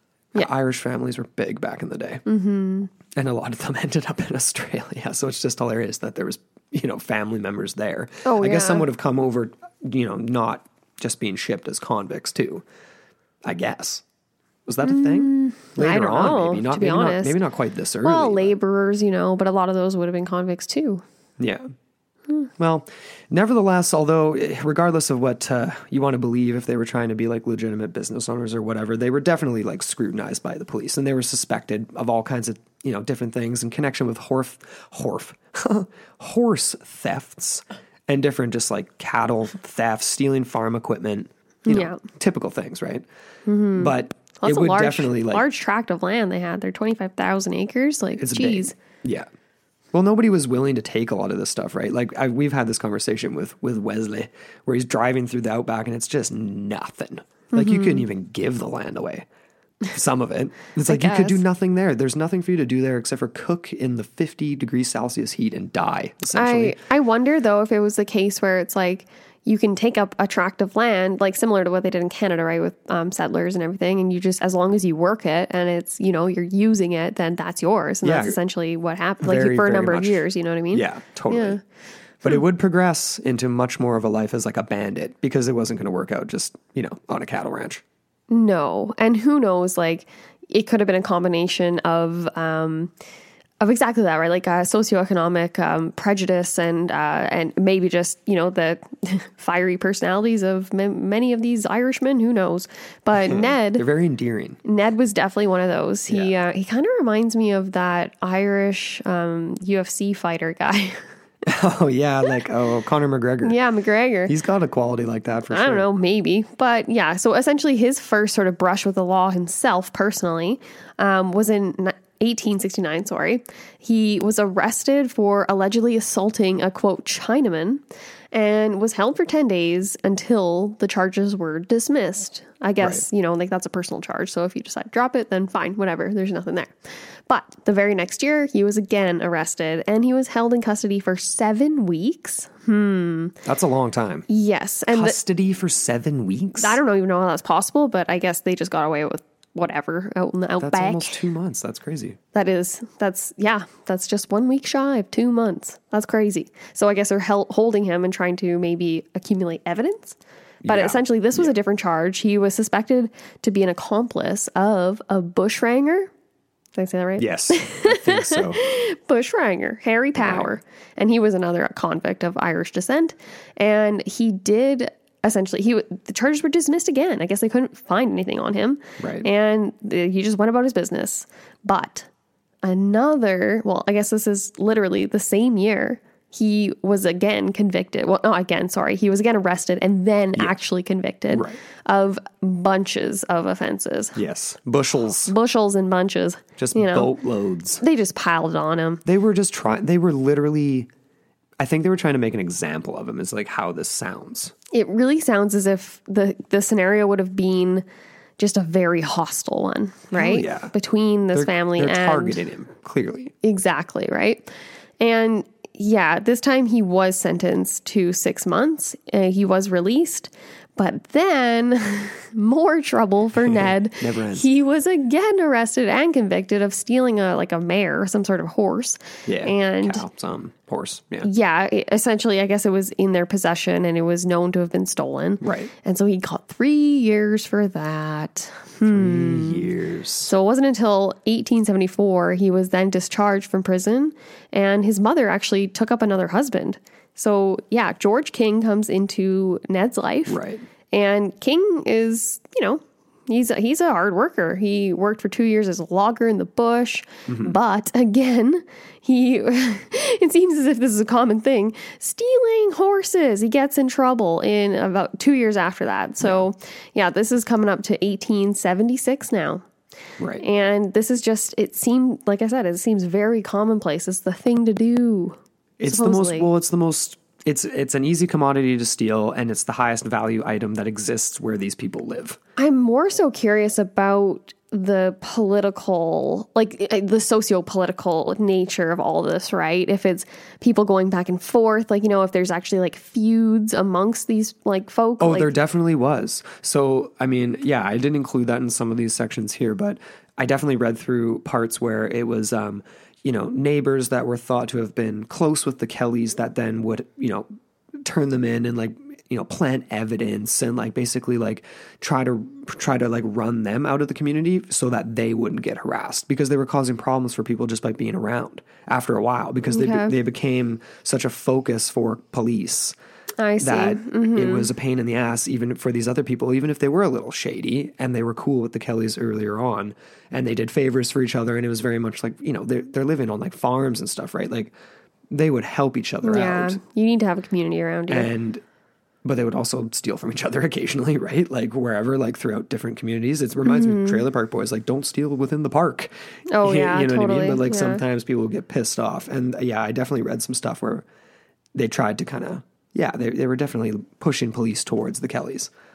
Yeah. Irish families were big back in the day, mm-hmm. and a lot of them ended up in Australia. So it's just hilarious that there was, you know, family members there. Oh, I guess some would have come over, you know, not just being shipped as convicts too. I guess was that a thing later Mm, I don't on? know, maybe not. to be maybe not. honest. Maybe not quite this early. well, laborers, you know, but a lot of those would have been convicts too. Yeah. Well, nevertheless, although eh, regardless of what uh, you want to believe, if they were trying to be like legitimate business owners or whatever, they were definitely like scrutinized by the police, and they were suspected of all kinds of you know different things in connection with horf, horf, horse thefts and different just like cattle thefts, stealing farm equipment. You know, Yeah. typical things, right? But That's it a would large, definitely like large tract of land they had. They're twenty five thousand acres. Like, it's geez, big. Yeah. Well, nobody was willing to take a lot of this stuff, right? Like I, we've had this conversation with with Wesley, where he's driving through the outback and it's just nothing. Like you couldn't mm-hmm. even give the land away. Some of it, it's like you could do nothing there. There's nothing for you to do there except for cook in the 50 degrees Celsius heat and die. Essentially, I I wonder though if it was the case where it's like you can take up a tract of land, like similar to what they did in Canada, right, with um, settlers and everything, and you just as long as you work it and it's you know you're using it, then that's yours, and Yeah. that's essentially what happened. Like Very, for a number much. of years, you know what I mean? yeah, totally. Yeah. But it would progress into much more of a life as like a bandit because it wasn't going to work out just you know on a cattle ranch. No, and who knows? Like it could have been a combination of um, of exactly that, right? Like uh, socioeconomic um, prejudice and uh, and maybe just you know the fiery personalities of m- many of these Irishmen. Who knows? But Ned, They're very endearing. Ned was definitely one of those. He Yeah. uh, he kind of reminds me of that Irish um, UFC fighter guy. Oh yeah, like oh Conor McGregor. yeah, McGregor. He's got a quality like that for I sure. I don't know, maybe. But yeah, so essentially his first sort of brush with the law himself personally um, was in 1869, sorry. He was arrested for allegedly assaulting a quote Chinaman and was held for 10 days until the charges were dismissed. I guess, you know, like that's a personal charge. So if you decide to drop it, then fine, whatever. There's nothing there. But the very next year, he was again arrested and he was held in custody for seven weeks. Hmm. That's a long time. Yes. And the, Custody for seven weeks. I don't even know how that's possible, but I guess they just got away with whatever out in the outback. That's almost two months. That's crazy. that is, that's yeah, that's just one week shy of two months. That's crazy. So I guess they're holding him and trying to maybe accumulate evidence. But Yeah. essentially, this was a different charge. He was suspected to be an accomplice of a bushranger. Did I say that right? Yes, I think so. bushranger, Harry Power. And he was another convict of Irish descent. And he did essentially, he the charges were dismissed again. I guess they couldn't find anything on him. Right. And he just went about his business. But another, well, I guess this is literally the same year. He was again convicted. Well, not again, sorry. He was again arrested and then actually convicted Right. of bunches of offenses. Yes, bushels, Bushels and bunches. just you know, boatloads. they just piled on him. They were just trying. They were literally. I think they were trying to make an example of him. Is like how this sounds. it really sounds as if the the scenario would have been just a very hostile one, right? yeah. Between this They're, family they're and targeting him clearly. exactly right. And yeah, this time he was sentenced to six months. Uh, he was released, but then more trouble for Ned. Never ends. He was again arrested and convicted of stealing a like a mare, some sort of horse. Yeah, and cow, some horse. Yeah, yeah, essentially, I guess it was in their possession and it was known to have been stolen. Right. And so he got three years for that. Hmm. Three years. So it wasn't until 1874 he was then discharged from prison, and his mother actually took up another husband. So yeah, George King comes into Ned's life. Right. And King is, you know, he's a, he's a hard worker. He worked for two years as a logger in the bush, mm-hmm. but again, he it seems as if this is a common thing. Stealing horses, he gets in trouble in about two years after that. So yeah, this is coming up to 1876 now. Right. And this is just, it seemed, like I said, it seems very commonplace. It's the thing to do. It's the most well. It's the most. It's it's an easy commodity to steal, and it's the highest value item that exists where these people live. I'm more so curious about the political, like uh, the socio political nature of all this, right? If it's people going back and forth, like, you know, if there's actually like feuds amongst these like folk. Oh, like, there definitely was. So, I mean, yeah, I didn't include that in some of these sections here, but I definitely read through parts where it was, um, you know, neighbors that were thought to have been close with the Kellys that then would, you know, turn them in and like, you know, plant evidence and like basically like try to try to like run them out of the community so that they wouldn't get harassed because they were causing problems for people just by being around after a while because they Okay. they became such a focus for police I see. that it was a pain in the ass even for these other people even if they were a little shady and they were cool with the kellys earlier on and they did favors for each other and it was very much like you know they're, they're living on like farms and stuff right like they would help each other yeah. out You need to have a community around you. and but they would also steal from each other occasionally, right? Like wherever, like throughout different communities. It reminds me of Trailer Park Boys, like don't steal within the park. Mm-hmm. Oh, You- yeah, you know what I totally, mean. But like yeah. sometimes people get pissed off, and yeah, I definitely read some stuff where they tried to kind of yeah, they they were definitely pushing police towards the Kellys.